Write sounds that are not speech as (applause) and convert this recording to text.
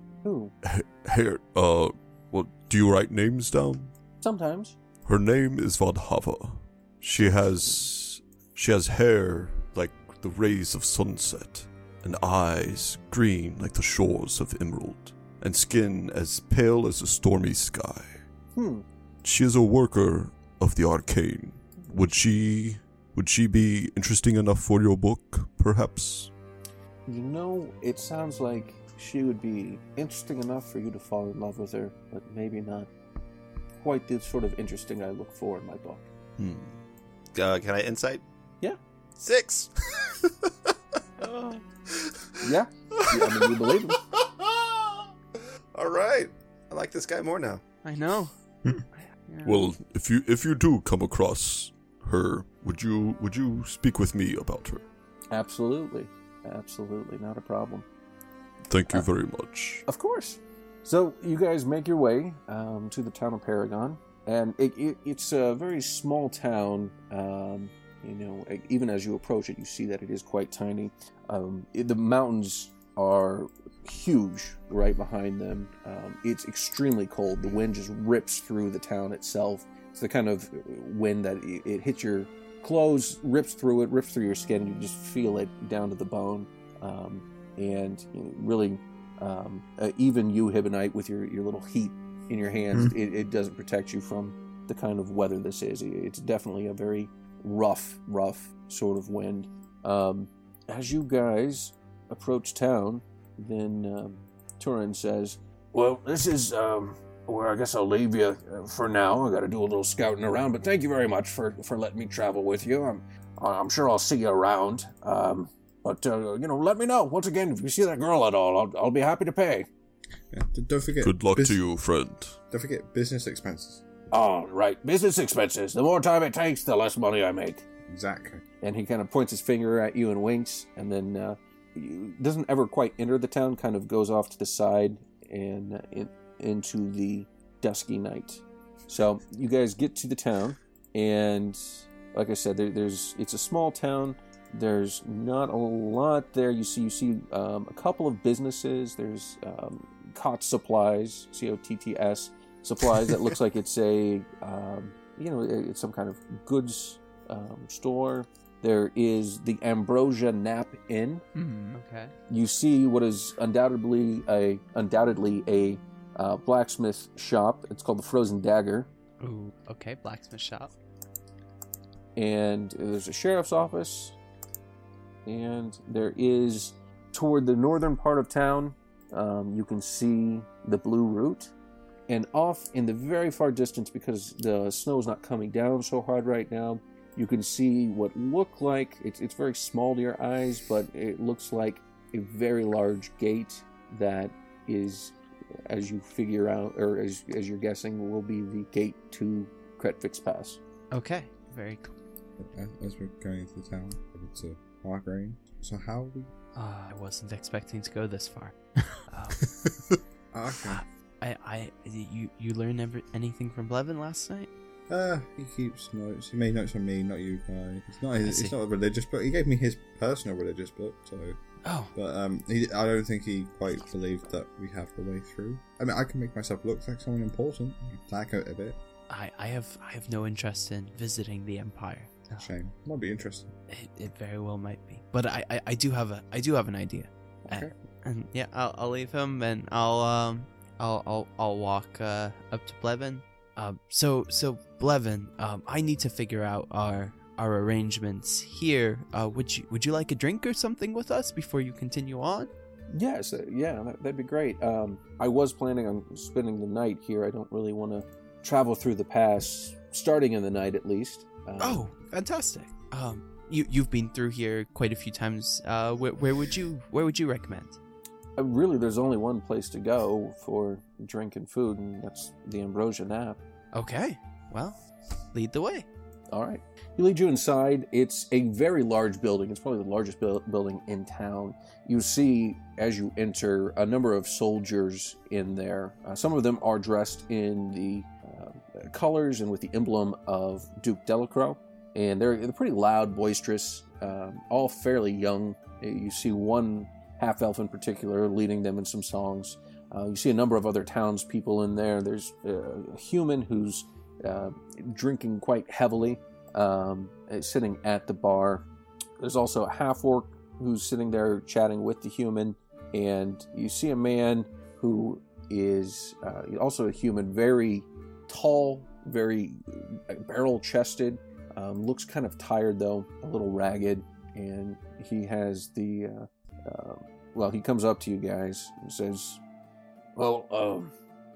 Who? hair. Uh, well, do you write names down? Sometimes. Her name is Vadhava. She has she has hair like the rays of sunset, and eyes green like the shores of emerald, and skin as pale as a stormy sky. Hmm. She is a worker of the arcane. Would she would she be interesting enough for your book, perhaps? You know, it sounds like she would be interesting enough for you to fall in love with her, but maybe not quite the sort of interesting I look for in my book. Hmm. Uh, can I insight? Yeah. (laughs) Oh. 6. Yeah. I mean, you believe him. (laughs) All right. I like this guy more now. (laughs) I know. Hmm. Yeah. Well, if you if you do come across her, would you would you speak with me about her? Absolutely. Absolutely. Not a problem. Thank you Uh, very much. Of course. So you guys make your way um, to the town of Paragon, and it, it, it's a very small town. Um, you know, e- even as you approach it, you see that it is quite tiny. Um, it- the mountains are huge right behind them. Um, it's extremely cold. The wind just rips through the town itself. It's the kind of wind that it, it hits your clothes, rips through it, rips through your skin. and You just feel it down to the bone, um, and you know, really um, uh, even you, Hibonite, with your, your little heat in your hands, it, it doesn't protect you from the kind of weather this is. It- It's definitely a very rough, rough sort of wind. Um, as you guys approach town, then um, Turin says, Well, this is um, where I guess I'll leave you uh, for now. I got to do a little scouting around, but thank you very much for, for letting me travel with you. I'm, I'm sure I'll see you around. Um, but uh, you know, let me know once again if you see that girl at all. I'll, I'll be happy to pay. Yeah. d- Don't forget. Good luck bus- to you, friend. Don't forget business expenses. All right, business expenses. The more time it takes, the less money I make. Exactly. And he kind of points his finger at you and winks, and then uh, you- doesn't ever quite enter the town. Kind of goes off to the side and uh, in, into the dusky night. So you guys get to the town, and like I said, there, there's it's a small town. There's not a lot there. You see, you see um, a couple of businesses. There's um, Cot Supplies, C O T T S Supplies. That looks like it's a um, you know it- it's some kind of goods um, store. There is the Ambrosia Nap Inn Hmm, okay. you see what is undoubtedly a undoubtedly a uh, blacksmith shop. It's called the Frozen Dagger, Ooh. Okay. Blacksmith shop. and there's a sheriff's office, and there is toward the northern part of town. Um, you can see the blue route, and off in the very far distance, because the snow's not coming down so hard right now, You can see what look like it's it's very small to your eyes, but it looks like a very large gate that is, as you figure out or as as you're guessing, will be the gate to Kretvix Pass. Okay, very cool. As, as we're going into the town, over to Margarine. So how are we? Uh, I wasn't expecting to go this far. Um, Ah, okay. I, I, you, you learn ever, anything from Blevin last night? Uh, he keeps notes. He made notes on me, not you guys. It's not. His, I it's see. not a religious book. He gave me his personal religious book. So, Oh, but um, he, I don't think he quite believed that we have the way through. I mean, I can make myself look like someone important. Black out a bit. I, I have, I have no interest in visiting the Empire. Ah. Uh, Shame. Might be interesting. It, it very well might be, but I, I, I do have a, I do have an idea. Uh, Okay. And yeah, I'll, I'll leave him, and I'll, um, I'll, I'll, I'll walk uh, up to Blevin. Um, so, so Blevin, um, I need to figure out our, our arrangements here. Uh, would you, would you like a drink or something with us before you continue on? Yes, uh, yeah, that, that'd be great. Um, I was planning on spending the night here. I don't really want to travel through the pass, starting in the night at least. Um, Oh, fantastic. Um, you you've been through here quite a few times. Uh, where, where would you where would you recommend? Uh, really, there's only one place to go for drink and food, and that's the Ambrosia Nap. Okay, well, lead the way. All right. He leads you inside. It's a very large building. It's probably the largest buil- building in town. You see, as you enter, a number of soldiers in there. Uh, some of them are dressed in the uh, colors and with the emblem of Duke Delacroix. And they're, they're pretty loud, boisterous, um, all fairly young. Uh, You see one half elf in particular leading them in some songs. Uh, you see a number of other townspeople in there. There's uh, a human who's uh, drinking quite heavily, um, uh, sitting at the bar. There's also a half orc who's sitting there chatting with the human, and you see a man who is uh, also a human, very tall, very barrel chested, um, looks kind of tired though, a little ragged, and he has the. Uh, um well, he comes up to you guys and says, Well, um,